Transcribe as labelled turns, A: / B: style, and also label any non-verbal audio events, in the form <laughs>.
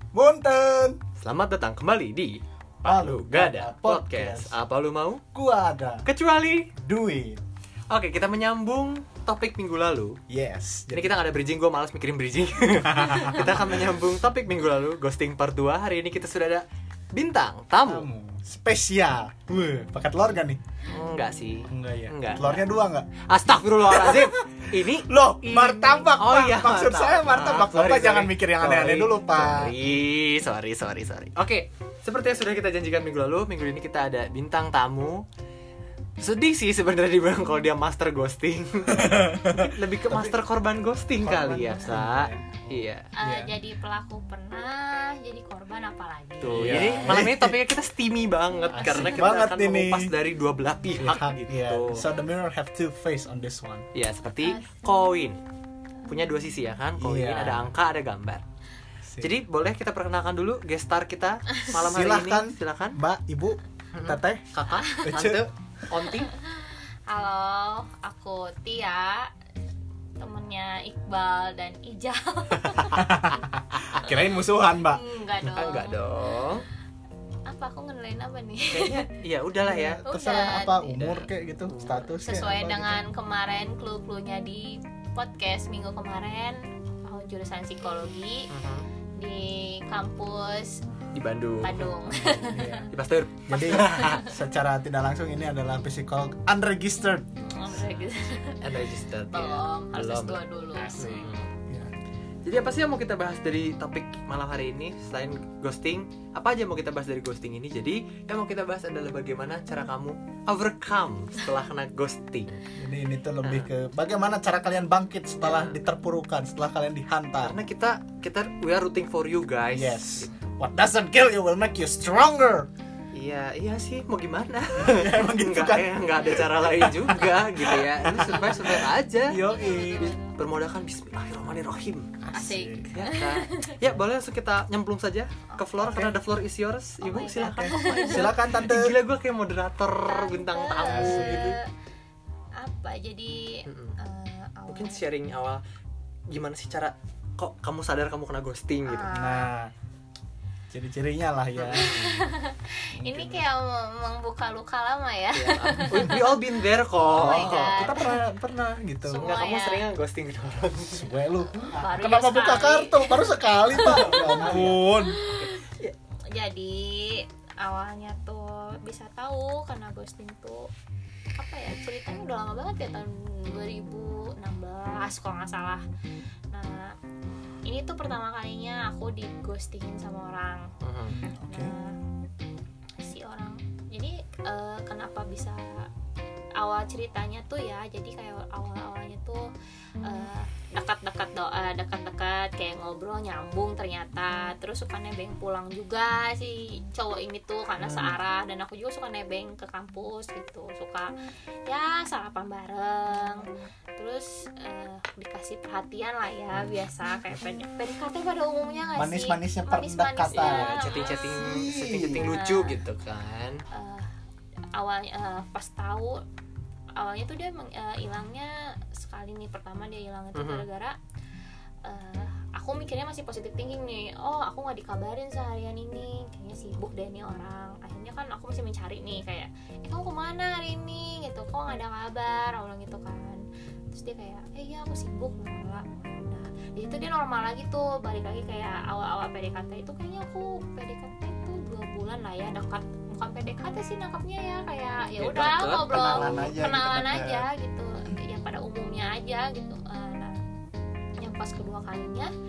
A: Monten,
B: Selamat datang kembali di
A: Palu Gada
B: Podcast.
A: Podcast.
B: Apa lu mau?
A: gua ada
B: Kecuali.
A: duit.
B: Oke, kita menyambung topik minggu lalu.
A: Yes.
B: Jadi kita nggak ada bridging, gue malas mikirin <laughs> bridging. kita akan menyambung topik minggu lalu, ghosting part 2. Hari ini kita sudah ada bintang tamu.
C: kamu
A: spesial. Wih, pakai telur gak nih?
B: Enggak sih.
C: enggak ya
B: Enggak.
A: Telurnya dua nggak?
B: <laughs> Astagfirullahalazim. ini
A: Loh,
B: ini-
A: martabak, Pak. Maksud saya martabak.
B: Oh, iya, Ah, Sorry,
A: Bapak jangan
B: sorry.
A: mikir yang aneh-aneh
B: Sorry,
A: dulu, Pak.
B: Sorry, sorry, sorry, sorry. Oke, seperti yang sudah kita janjikan minggu lalu, minggu ini kita ada bintang tamu. Sedih sih sebenarnya dibilang kalau dia master
A: <laughs>
B: ghosting. Lebih ke master korban ghosting
A: Korban
B: kali ya,
A: ghosting,
B: Sa.
A: ya.
B: Iya.
D: Eh,
A: Iya.
D: jadi pelaku pernah jadi korban apalagi
B: Tuh,
A: Iya.
B: jadi malam ini topiknya kita steamy banget
A: Asik
B: karena kita
A: banget
B: akan
A: ini.
B: mengupas dari dua belah pihak gitu.
A: Iya. So the mirror have two face on this one.
B: Ya seperti
D: Asik.
B: koin punya dua sisi ya kan koin
A: Iya.
B: ada angka ada gambar.
A: Sip.
B: Jadi boleh kita perkenalkan dulu guest star kita malam hari
A: Silahkan.
B: ini. Silakan.
A: Mbak, Ibu, Teteh,
B: Kakak,
A: <laughs> Ece.
B: tante,
D: <laughs>
B: onti.
D: halo aku Tia temennya Iqbal dan Ijal
A: kirain musuhan, Mbak.
D: enggak dong
B: Ah, enggak dong.
D: apa aku ngenelain apa nih
B: Kayaknya iya udahlah ya.
A: Terserah
D: Udah,
A: apa
D: tidak.
A: umur kayak gitu, status kayak
D: sesuai
A: apa
D: dengan
A: gitu.
D: kemarin clue-cluenya di podcast minggu kemarin aku jurusan psikologi
B: Mhm.
D: di kampus
B: Di Bandung.
D: Bandung <laughs>
A: Iya.
B: Di Pasteur.
A: Jadi <laughs> secara tidak langsung ini adalah psikolog unregistered. <laughs>
B: Unregistered. ya.
D: belum gitu. harus
B: Iya. Belum.
D: S2 dulu
C: Asik.
B: Hmm.
A: Iya.
B: Jadi apa sih yang mau kita bahas dari topik malam hari ini selain ghosting? Apa aja yang mau kita bahas dari ghosting ini? Jadi yang mau kita bahas adalah bagaimana cara kamu overcome setelah kena ghosting.
A: Jadi ini tuh
D: Ah.
A: lebih ke bagaimana cara kalian bangkit setelah diterpurukan, setelah kalian dihantar.
B: Karena kita kita we are rooting for you guys. Gitu.
A: Ah. Yes. What doesn't kill you will make you stronger.
B: Iya, iya sih, mau gimana?
A: Ya, emang gitu
B: Nggak-
A: kan?
B: eh, nggak ada cara lain juga gitu ya. Ini survive survive aja.
A: Yo.
B: Bermodalkan Bismillahirrahmanirrahim.
D: asik
B: Ya, kan? ya boleh langsung kita nyemplung saja ke floor karena the floor is yours.
D: Oh
B: Ibu
D: my
B: silakan.
A: Silakan
B: Ih,
A: tante.
B: Gila gue kayak moderator bintang tamu.
D: Eh, apa jadi
B: Mm-mm.
D: eh, awal-
B: Mungkin sharing awal gimana sih cara kok kamu sadar kamu kena ghosting gitu.
A: Nah, ciri-cirinya lah ya.
D: ini kayak mem- membuka luka lama
A: Iya.
D: ya
B: Ya, we, we all been there kok.
D: Oh my God.
A: Kita pernah pernah gitu.
D: Semua.
B: Enggak, kamu
D: ya.
B: sering ghosting gitu. orang.
A: Suwe lu.
D: Baru
A: Kenapa
D: ya
A: buka
D: sekali.
A: kartu? Baru sekali,
D: <laughs>
A: Pak. Ya ampun.
D: jadi awalnya tuh bisa tahu karena ghosting tuh apa ya ceritanya udah lama banget ya tahun 2016 kalau nggak salah nah ini tuh pertama kalinya aku di ghostingin sama orang
B: Mhm.
A: Oke.
D: Nah, si orang jadi eh, kenapa bisa awal ceritanya tuh ya jadi kayak awal awalnya tuh eh, dekat-dekat doa dekat-dekat kayak ngobrol nyambung ternyata terus suka nebeng pulang juga si cowok ini tuh
A: Hmm.
D: karena searah dan aku juga suka nebeng ke kampus gitu suka ya sarapan bareng terus eh, dikasih perhatian lah ya biasa kayak pen- PDKT pada umumnya nggak sih
A: Manis-manisnya
D: Manis-manisnya.
A: pendekatan.
B: Iya, chatting-chatting
A: Asik.
B: chatting-chatting lucu gitu kan.
D: eh, awalnya eh, pas tahu awalnya tuh dia meng- eh, hilangnya sekali nih pertama dia hilang itu
B: Mhm.
D: gara-gara eh, aku mikirnya masih positif thinking nih oh aku nggak dikabarin seharian ini kayaknya sibuk deh nih orang akhirnya kan aku masih mencari nih kayak eh kamu kemana hari ini gitu kok nggak ada kabar orang gitu kan terus dia kayak eh iya aku sibuk lah nah di situ dia normal lagi tuh balik lagi kayak awal-awal PDKT itu kayaknya aku PDKT itu dua bulan lah ya dekat bukan PDKT sih nangkapnya ya kayak ya
B: Ya,
D: udah
B: deket,
D: ngobrol
A: Kenalan aja.
D: kenalan
A: gitu,
D: aja gitu ya pada umumnya aja gitu Eh, nah yang pas kedua kalinya